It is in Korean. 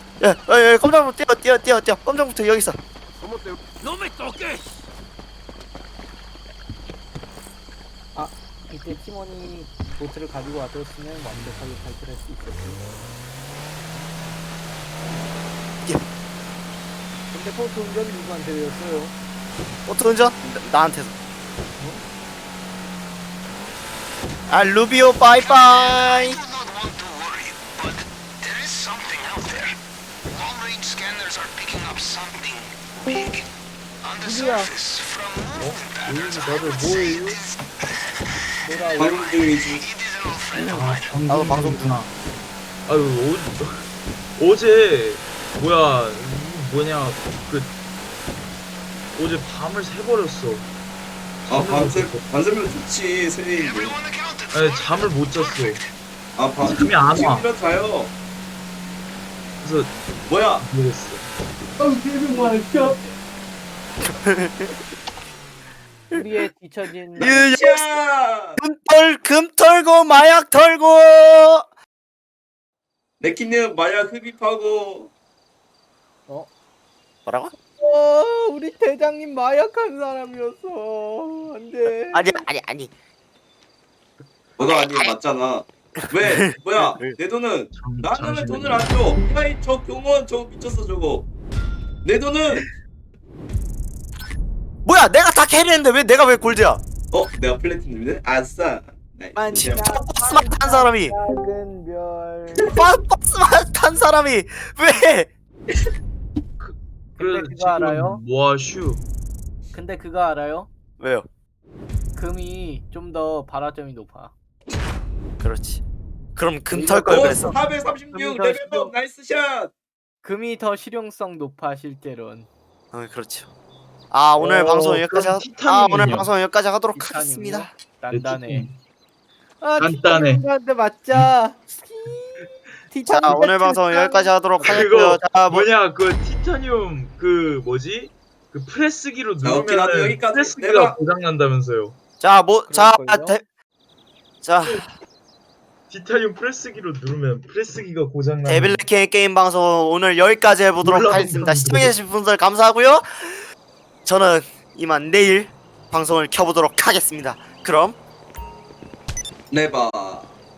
야, 야 깜짝부터 뛰어 뛰어 뛰어 뛰어. 깜짝부터 여기 있어. 이때 팀원이 보트를 가지고 와줬으면 완벽하게 탈출할 수 있었지. 예. 근데 보트 운전 누구한테 배웠어요? 보트 운전? 나, 나한테서. 아 루비오 바이바이 from movement patterns. 다들 뭐해? 뭐라 방송 중이지. 나도 방송 중아 아유 오, 어제 뭐야 뭐냐 그 어제 밤을 새버렸어 아 밤새 밤새면 좋지 accounted 아니. 잠을 못 잤어 아 밤 잠이 안 와. 지금 자요 그래서 뭐야 모르겠어 우리의 뒤처진 유샤 금 털 금 털고 마약 털고! 레키는 마약 흡입하고. 뭐라고? 어, 우리 대장님 마약한 사람이었어. 안돼. 아니 아니 아니. 너가 아니 맞잖아. 왜? 뭐야? 내 돈은 나는 왜 돈을 안 줘? 야이 저 경원 저거 미쳤어 저거. 내 돈은 뭐야 내가 다 캐리했는데 왜 내가 왜 골드야? 어? 내가 플래티넘이네? 아싸. 네, 반짝 버스만 탄 사람이. 작은 별. 버, 버스만 탄 사람이. 왜? 그래서 그거 지금 알아요? 뭐하슈? 근데 그거 알아요? 왜요? 금이 좀 더 발화점이 높아. 그렇지. 그럼 금털걸어 그랬어. 436 그러니까 레벨업! 나이스 샷! 금이 더 실용성 높아 실제론. 어 그렇죠 아 오늘 어, 방송 여기까지 하... 아? 오늘 방송 여기까지 하도록 티타늄이요? 하겠습니다 단단해. 아, 단단해. 티타늄한테 맞자. 자 오늘 방송 여기까지 하도록 하겠고요 자 뭐, 뭐냐 그 티타늄 그 뭐지 그 프레스기로 자, 오케이, 나도 누르면 여기까지. 프레스기가 내가- 고장 난다면서요 자, 뭐, 자, 그럴걸요? 대, 자, 티타늄 프레스기로 누르면 프레스기가 고장 나는 데빌레킹의 게임 방송 오늘 여기까지 해보도록 몰라, 하겠습니다. 시청해주신 분들 감사하고요. 저는 이만 내일 방송을 켜보도록 하겠습니다. 그럼 네바